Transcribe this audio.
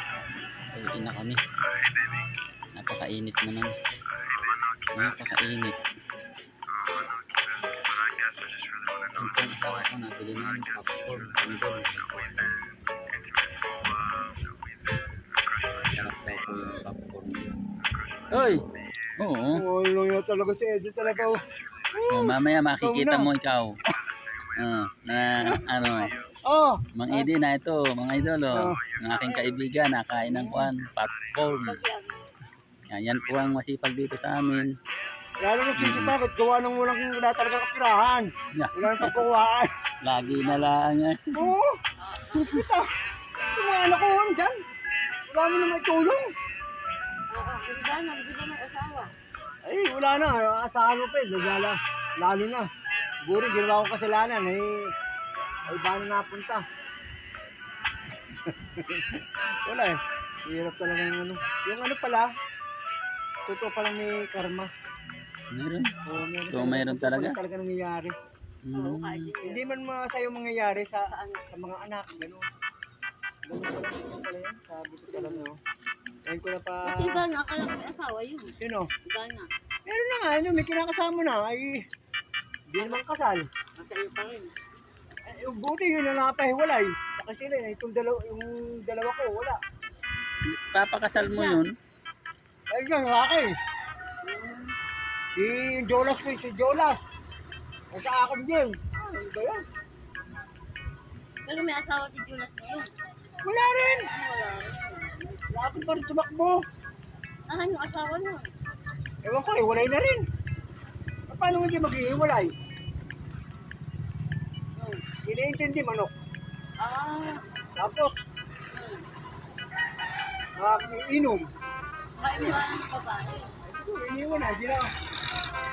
Uwi na kami. Napakainit naman. Napakainit. Yung asawa ko nabili namin popcorn. Candle. Sarap daw po yung popcorn. Hoy! Oo. Oh, yung talaga si Eddie talaga. oh. Oh, mamaya makikita mo ikaw. Ah, na ano, Oh, Mang Edi na ito, mga idol, oh. Ng aking kaibigan, nakain ng kuan, popcorn. Yan, yan po ang masipag dito sa amin. lalo na si bakit gawa ng walang wala talaga kapirahan. Wala nang pagkuhaan. Lagi na lang yan. Oo. Kita. Yung mga anak ko dyan. Wala mo na may tulong. Sana, hindi ba may asawa? Ay, wala na. Asahan mo pa eh. Lalo na. Siguro ginawa ko kasalanan eh. Ay, na napunta? wala eh. Hirap talaga yung ano. Yung ano pala, totoo pala ni Karma. Meron. Oo, meron So, meron talaga? Meron talaga nangyayari. Hmm. Hindi man mga sa'yo mangyayari sa, sa mga anak, gano'n. Gano'n pala, yun. Sabi ko pala no. Ngayon ko na pa, Kasi iba nga, akala ko may asawa yun. sino? Iba nga. Meron na nga, ano, may kinakasama na, ay, hindi naman kasal. Nasa iyo pa rin. Eh, yung buti yun na napahiwalay. Saka sila, eh, itong dalawa, yung dalawa ko, wala. Papakasal mo yun. Ay, wala eh. Si Jolas ko, si Jolas. Ay, sa akin din. Ano ba yan? Pero may asawa si Julas ngayon. Wala rin. Wala rin. Wala akong pa rin tumakbo. Ahan yung asawa nun. Ewan ko, eh, walay na rin. Paano hindi maghihiwalay? Iniintindi manok. Ah, Tapos, hmm. ah, inom. Kailangan ng babae. Iniwan na, hindi na.